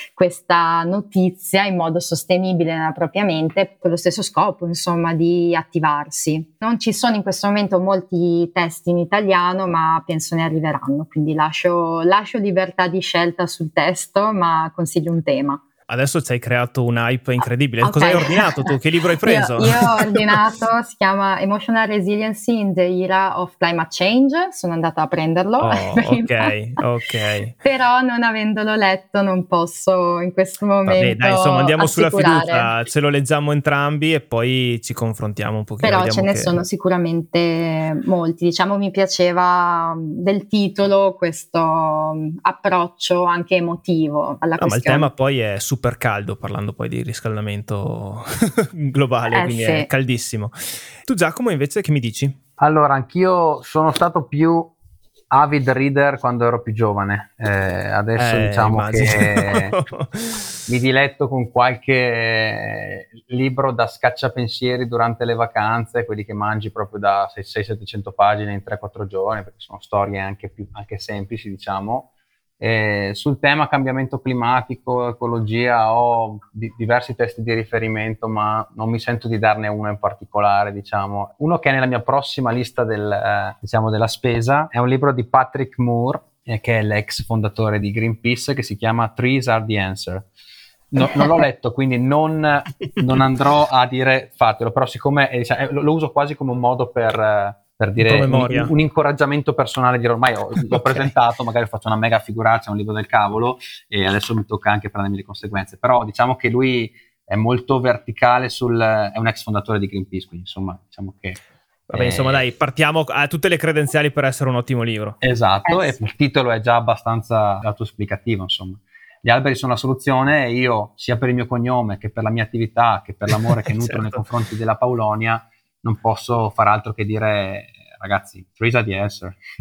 questa notizia in modo sostenibile nella propria mente con lo stesso scopo, insomma, di attivarsi. Non ci sono in questo momento molti testi in italiano, ma penso ne arriveranno, quindi lascio, lascio libertà di scelta sul testo, ma consiglio un tema. Adesso ci hai creato un hype incredibile. Okay. Cosa hai ordinato tu? Che libro hai preso? io, io, ho ordinato, si chiama Emotional Resiliency in the Era of Climate Change. Sono andata a prenderlo. Oh, ok, ok. Però non avendolo letto non posso in questo momento. Vabbè, dai, insomma, andiamo sulla fiducia, ce lo leggiamo entrambi e poi ci confrontiamo un pochino. Però ce ne che... sono sicuramente molti. Diciamo, mi piaceva del titolo questo approccio anche emotivo alla no, questione. Ma il tema poi è super super caldo, parlando poi di riscaldamento globale, eh, quindi sì. è caldissimo. Tu Giacomo invece che mi dici? Allora, anch'io sono stato più avid reader quando ero più giovane. Eh, adesso eh, diciamo immagino. che mi diletto con qualche libro da scacciapensieri durante le vacanze, quelli che mangi proprio da 600-700 pagine in 3-4 giorni, perché sono storie anche, più, anche semplici, diciamo. Eh, sul tema cambiamento climatico, ecologia ho di, diversi testi di riferimento, ma non mi sento di darne uno in particolare. Diciamo. Uno che è nella mia prossima lista del, eh, diciamo, della spesa è un libro di Patrick Moore, eh, che è l'ex fondatore di Greenpeace, che si chiama Trees are the answer. No, non l'ho letto, quindi non, non, andrò a dire fatelo, però siccome diciamo, lo, lo, uso quasi come un modo per eh, per dire un, un, incoraggiamento personale, dire ormai ho, l'ho okay. presentato, magari ho fatto una mega figuraccia, un libro del cavolo e adesso mi tocca anche prendermi le conseguenze, però diciamo che lui è molto verticale sul, è un ex fondatore di Greenpeace, quindi insomma diciamo che... Vabbè, eh, insomma, dai, partiamo a tutte le credenziali per essere un ottimo libro. Esatto, eh, e il titolo è già abbastanza autoesplicativo, insomma. Gli alberi sono la soluzione e io, sia per il mio cognome che per la mia attività, che per l'amore che nutro certo. nei confronti della Paulonia, non posso far altro che dire ragazzi, are the answer.